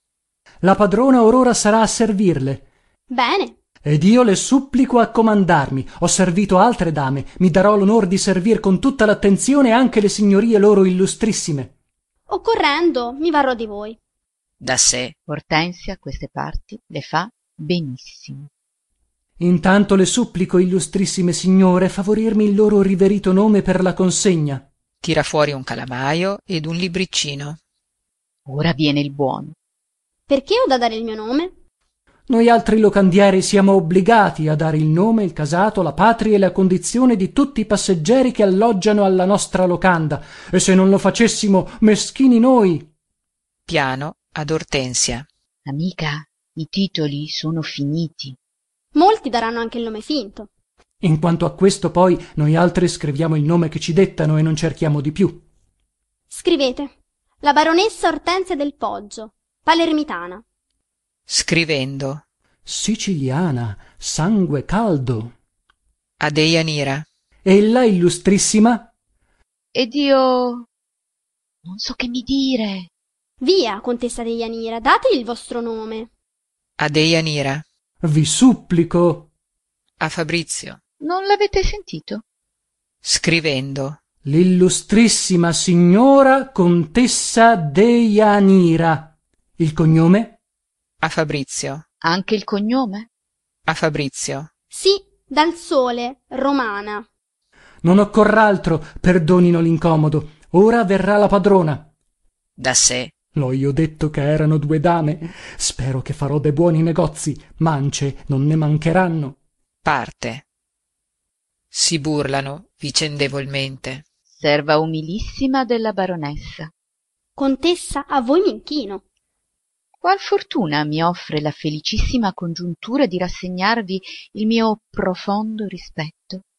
la padrona or ora sarà a servirle bene ed io le supplico accomandarmi ho servito altre dame mi darò l'onor di servir con tutta l'attenzione anche le signorie loro illustrissime occorrendo mi varrò di voi da sé ortensia a queste parti le fa benissimo intanto le supplico illustrissime signore favorirmi il loro riverito nome per la consegna tira fuori un calamajo ed un libriccino ora viene il buono perché ho da dare il mio nome noi altri locandieri siamo obbligati a dare il nome il casato la patria e la condizione di tutti i passeggeri che alloggiano alla nostra locanda e se non lo facessimo meschini noi piano ad ortensia amica i titoli sono finiti molti daranno anche il nome finto in quanto a questo poi noi altri scriviamo il nome che ci dettano e non cerchiamo di più scrivete la baronessa ortensia del poggio palermitana scrivendo siciliana sangue caldo a deianira ella illustrissima ed io non so che mi dire via contessa deianira date il vostro nome a deianira vi supplico a fabrizio non l'avete sentito scrivendo l'illustrissima signora contessa deianira il cognome a Fabrizio. Anche il cognome? A Fabrizio. sì dal sole romana non occorr'altro perdonino l'incomodo ora verrà la padrona Da sé. l'ho io detto che erano due dame spero che farò de buoni negozi mance non ne mancheranno Parte. Si burlano vicendevolmente. Serva umilissima della baronessa. contessa a voi m'inchino Qual fortuna mi offre la felicissima congiuntura di rassegnarvi il mio profondo rispetto.